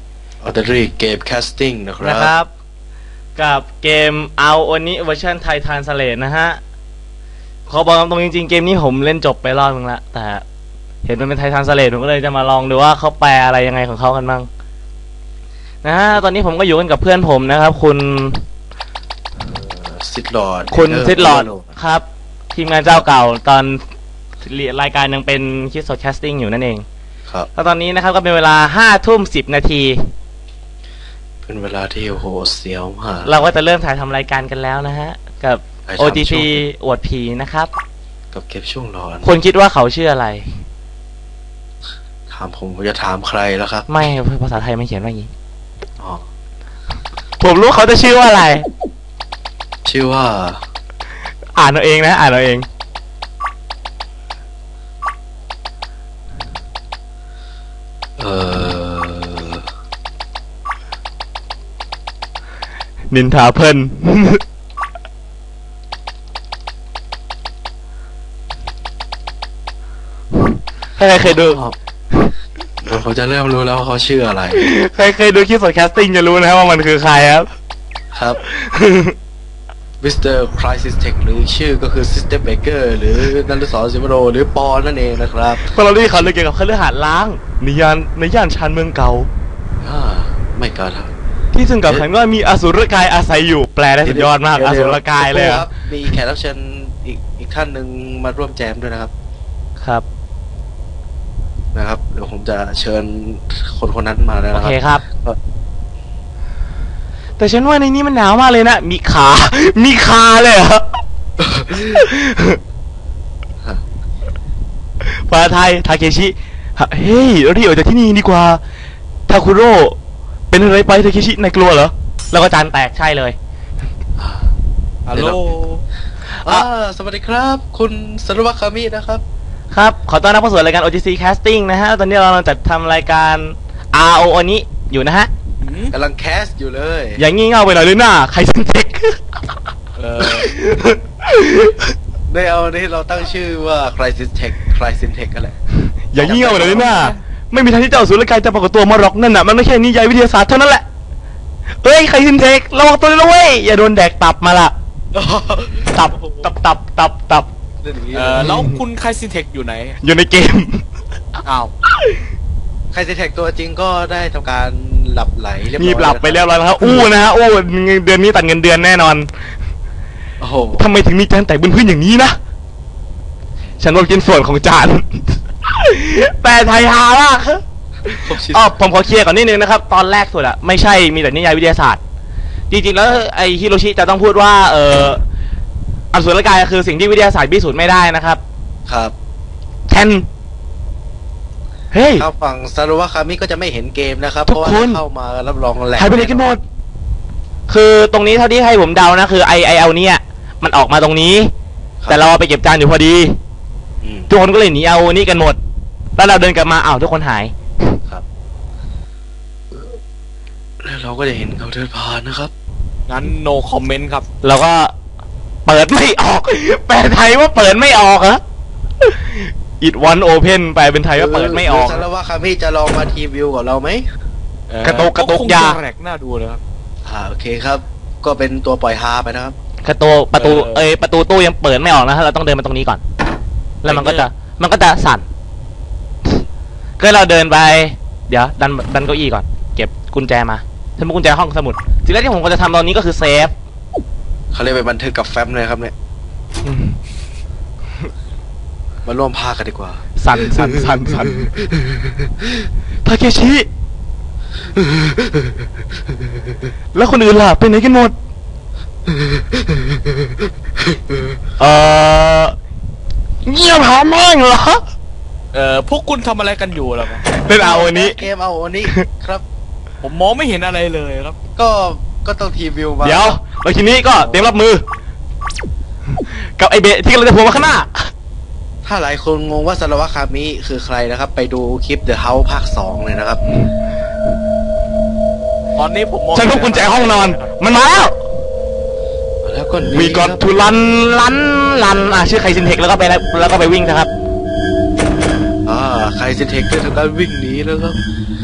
ออเดอรี่เกมแคสติ้งนะครันะครับ กับเกมเอาโอนิเวอร์ชันไทยทานสเลตนะฮะ ขอบอกตรงๆจริงๆ เกมนี้ผมเล่นจบไปรอบนึงละ แต่เห็นมันเป็นไทยทานสเลตผมก็เลยจะมาลองดูว่าเขาแปลอะไรยังไงของเขากันบ้าง นะฮะ ตอนนี้ผมก็อยู่กันกับเพื่อนผมนะครับ คุณซิดลอร์ดคุณซิดลอดครับ ทีมงานเจ้าเก่าตอน รายการยังเป็นคิดสดแคสติ้งอยู่นั่นเอง ครับแล้วตอนนี้นะครับก็เป็นเวลาห้าทุ่มสิบนาที เป็นเวลาที่โอ้โหเสียวมาก เราก็จะเริ่มถ่ายทำรายการกันแล้วนะฮะ กับ ถ่ายทำ OTC ช่วง อวดผีนะครับ กับเก็บช่วงร้อนคุณคิดว่าเขาชื่ออะไร ถามผมผมจะถามใครแล้วครับไม่ภาษาไทยไม่เขียนว่าอย่างนี้ อ๋อผมรู้เขาจะชื่อว่าอะไร ชื่อว่า อ่านเอาเองนะ อ่านเอาเอง เออ นินทาเพิ่น ใครเคยดู เดี๋ยวผมจะเริ่มรู้แล้วว่าเขาชื่ออะไร ใครเคยดูคลิปสดแคสติ้งจะรู้นะครับว่ามันคือใครครับ ครับ มิสเตอร์คริสเทคหรือชื่อก็คือซิสเต็มเบเกอร์หรือนันทศรสิมโรหรือปอนั่นเองนะครับพวกเราได้ข่าวเรื่องเกี่ยวกับคฤหาสน์ล้างในย่านในย่านชานเมืองเก่าอ่าไม่เกันครับที่ซึ่งกับขันว่ามีอสุรกายอาศัยอยู่แปลได้สุดยอดมากดี๋อวสุรกายเลยคครัรับบมีแขกรับเชิญอีกอีกท่านหนึ่งมาร่วมแจมด้วยนะครับ ครับนะครับเดี๋ยวผมจะเชิญคนคนนั้นมาแล้วโอนะคเครับครับก็ แต่ฉันว่าในนี้มันหนาวมากเลยนะ มีขา มีขาเลยเหรอภาษาไทย ทาเคชิ เฮ้ยเรารีบออกจากที่นี่ดีกว่า ทาคุโร่ เป็นอะไรไป ทาเคชินายกลัวเหรอ แล้วก็จานแตกใช่เลยฮัลโหลอ่าสวัสดีครับ คุณสรวัตคามินะครับ ครับ ขอต้อนรับเข้าสู่รายการ OGC Casting นะฮะ ตอนนี้เรากำลังจัดทำรายการ RO อันนี้อยู่นะฮะ กำลังแคสอยู่เลย อย่างงี้เง่าไปหน่อยเลยหน้าใครสันเทคเออ ได้เอาที่เราตั้งชื่อว่า Crisis Tech Crisis Tech กันแหละอย่างงี้เง่าไปหน่อยเลยหน้า ไม่มีทางที่เจ้าอสุรกายจะปรากฏตัวมาหรอกนั่นน่ะมันไม่ใช่นิยายวิทยาศาสตร์เท่านั้นแหละเฮ้ยใครสันเทคระวังตัวด้วยนะเว้ยอย่าโดนแดกตับมาล่ะ ตับตับตับตับตับเล่นอย่างนี้เออแล้วคุณไคซินเทคอยู่ไหน อยู่ในเกม อ้าว Crisis Tech ตัวจริงก็ได้ทำการหลับไหลเรียบร้อยมีหลับไปเรียบร้อยแล้วครับอู้นะฮะอู้เงินเดือนนี้ตัดเงินเดือนแน่นอนโอ้โหทำไมถึงมีจานแตกบนพื้นอย่างนี้นะฉันว่าเป็นส่วนของจานแปลไทยฮามากครบชิ้นอ๋อผมขอเคลียร์ก่อนนิดนึงนะครับ ตอนแรกสุดอะไม่ใช่มีแต่นิยายวิทยาศาสตร์ จริงๆแล้วไอฮิโรชิจะต้องพูดว่า เอออสุรกายคือสิ่งที่วิทยาศาสตร์พิสูจน์ไม่ได้นะครับ ครับ แทน เฮ้ยทางฝั่งสารวัตคามิก็จะไม่เห็นเกมนะครับ ทุเพกราะว่าคน เข้ามารับรองแหลกหายไปไหนกันหมด คือตรงนี้เท่าที่ให้ผมเดานะคือไอไอเอาเนี่ย มันออกมาตรงนี้คบแต่เราเอาไปเก็บจานอยู่พอดี อืม ทุกคนก็เลยหนีเอานี่กันหมด แล้วเราเดินกลับมาอ้าวทุกคนหาย แล้วเราก็จะเห็นเขาเดินผ่านนะครับ งั้น no comment ครับ แล้วก็เปิดไม่ออก แปลไทยว่าเปิดไม่ออก ฮะ it one open แปลเป็นไทยว่าเปิดไม่ออกสารวัตคามิจะลองมาทีวิวกับเราไหมเอ่อกระตุกกระตุกคงยาแรกน่าดูเลยครับ อ่าโอเคครับ ก็เป็นตัวปล่อยฮาไปนะครับ ประตูประตูเออ เอ้ยประตูตู้ยังเปิดไม่ออกนะฮะเราต้องเดินมาตรงนี้ก่อน แล้วมันก็ไปเดิจะนมันก็จะสั่น ก็เราเดินไป เดี๋ยว ดันดันเก้าอี้ก่อน เก็บกุญแจมาถ้ามีกุญแจห้องสมุดสิ่งแรกที่ผมควรจะทำตอนนี้ก็คือเซฟเขาเรียกไปบันทึกกับแฟ้มเลยครับเนี่ย มาร่วมพากันดีกว่า สั่นสั่นสั่นสั่นทาเคชิ แล้วคนอื่นล่ะไปไหนกันหมด เออเงียบหาแม่งเหรอ เออพวกคุณทำอะไรกันอยู่ล่ะครับเล่นเอาวันนี้ เกมเอาวันนี้ครับ ผมมองไม่เห็นอะไรเลยครับ ก็ก็ต้องทีวิวมาเดี๋ยวแล้วทีนี้ก็เตรียมรับมือ กับไอเบะที่กำลังจะโผล่มาข้างหน้า ถ้าหลายคนงงว่าสารวัตคามิคือใครนะครับ ไปดูคลิป The House ภาคสองเลยนะครับ ตอนนี้ผมมองฉันพบกุญแจห้องนอน มันมาแล้ว แล้วก็มีกอดทุลันลันลันอะชื่อใครซินเทคแล้วก็ไปแล้วแล้วก็ไปวิ่งนะครับ อ่าใครจะเทคได้ทำการวิ่งหนีแล้วครับ